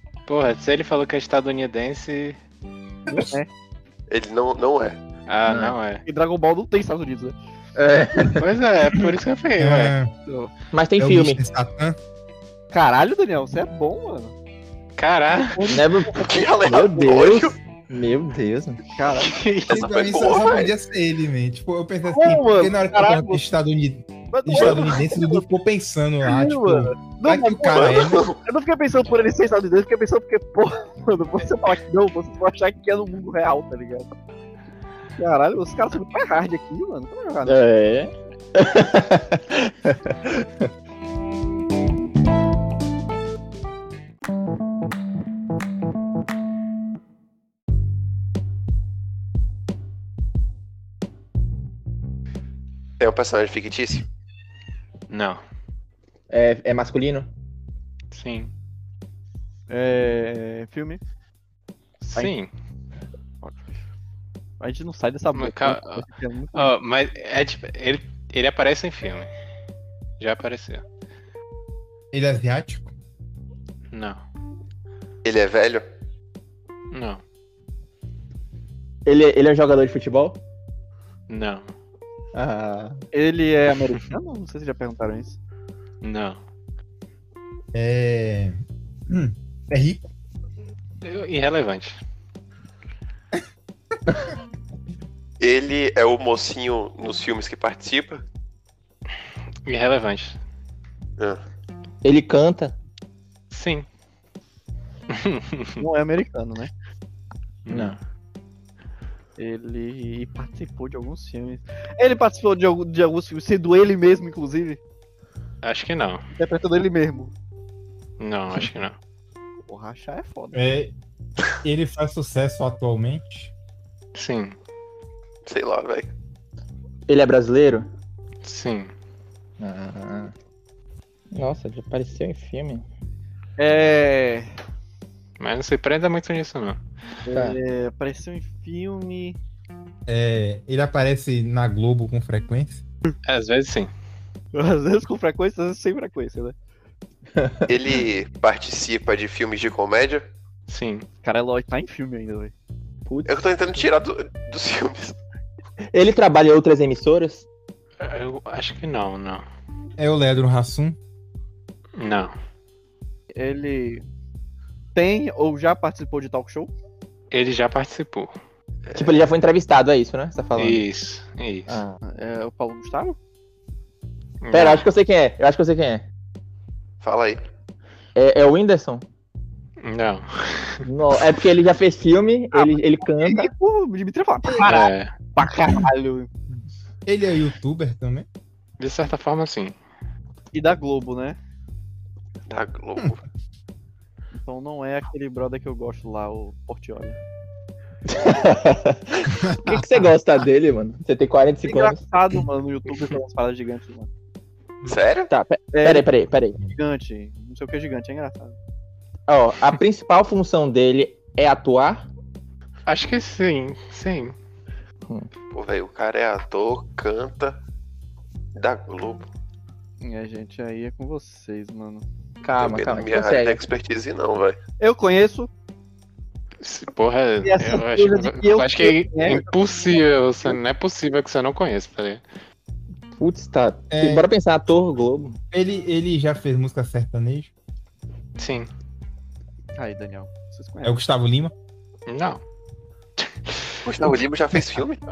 Porra, se ele falou que é estadunidense. Não é. Ele não, não é. Ah, Não. não, é. E Dragon Ball não tem Estados Unidos, né? É. Pois é, por isso que eu falei, ué. Então, Mas tem é Ah, o filme. Mr. Satan? Caralho, Daniel, você é bom, mano. É. Caralho, Never... Que Meu aleatório. Deus. Meu Deus. mano. Caralho. Essa Pra foi mim só, boa, Então, só velho. podia ser ele, man. Tipo, eu pensei assim, Não, porque mano, na hora que eu caralho. tava estadunidense, Mas não, é eu, estadunidense Dudu ficou pensando lá, Não, tipo, mano. não, vai que o mas, cara é, né? eu não fiquei pensando por ele ser Estados Unidos, eu fiquei pensando porque, porra, mano, você falar que não, vocês vão achar que é no mundo real, tá ligado? Caralho, os caras são muito mais hard aqui, mano. Como é que é? É. É um personagem fictício? Não. É, é masculino? Sim. É. Filme. Sim. A gente não sai dessa Mas, boca, cara, né? É muito- Ó, mas é tipo. Ele, ele aparece em filme. Já apareceu. ele é asiático? Não. Ele é velho? Não. Ele, ele é um jogador de futebol? Não. Ah. Ele é americano? Não sei se já perguntaram isso. Não. É... hum, é rico? Eu- Irrelevante. Ele é o mocinho nos filmes que participa? Irrelevante. Ele canta? Sim. Não é americano, né? Não. Ele participou de alguns filmes. Ele participou de, algum- de alguns filmes, sendo ele mesmo, inclusive. Acho que não. Interpretando É ele mesmo. Não, acho que não. Porra, achar é foda. É... Ele faz sucesso atualmente? Sim. Sei lá, velho. Ele é brasileiro? Sim. Ah. Nossa, já apareceu em filme. É. Mas não se prenda muito nisso, não. Tá. é, apareceu em filme. É... Ele aparece na Globo com frequência? Às vezes sim. Às vezes com frequência, às vezes sem frequência, né? Ele participa de filmes de comédia? Sim. Cara, Eloy tá em filme ainda, velho. Putz. Eu tô tentando tirar do- dos filmes. Ele trabalha em outras emissoras? Eu acho que não, não. É o Leandro Hassum? Não. Ele tem ou já participou de talk show? Ele já participou. Tipo, ele já foi entrevistado, é isso, né? Você tá falando? Isso, isso. Ah. É o Paulo Gustavo? Não. Pera, acho que eu sei quem é. Eu acho que eu sei quem é. Fala aí. É, é o Whindersson? Não. Não, é porque ele já fez filme, Ah, ele, ele canta. E, pô, o Dimitri fala pra caralho, É, É, tá. pra caralho. Ele é youtuber também? É, de certa forma, sim. E da Globo, né? Da Globo. Então não é aquele brother que eu gosto lá, o Portioli. Por que, que você gosta dele, mano? Você tem 45 anos. É Engraçado, mano, no YouTube tem umas paradas gigantes, mano. Sério? Tá, pe- É, peraí, peraí, peraí. gigante. Não sei o que é gigante, é engraçado. Ó, a principal função dele é atuar. Acho que sim, sim. Pô, velho, o cara é ator, canta. Da Globo. É, gente, aí é com vocês, mano. Calma, Também Ah, calma, não que minha área de consegue. expertise, não, velho. Eu conheço. Se- Porra, E essa eu acho, coisa de que eu eu acho que é conheço- impossível. Você, não é possível que você não conheça, tá ligado? né? Putz, tá. É. Bora pensar, ator Globo. Ele, ele já fez música sertaneja? Sim. Aí, Daniel, vocês É o conhecem. Gustavo Lima? Não. Gustavo Lima já fez filme?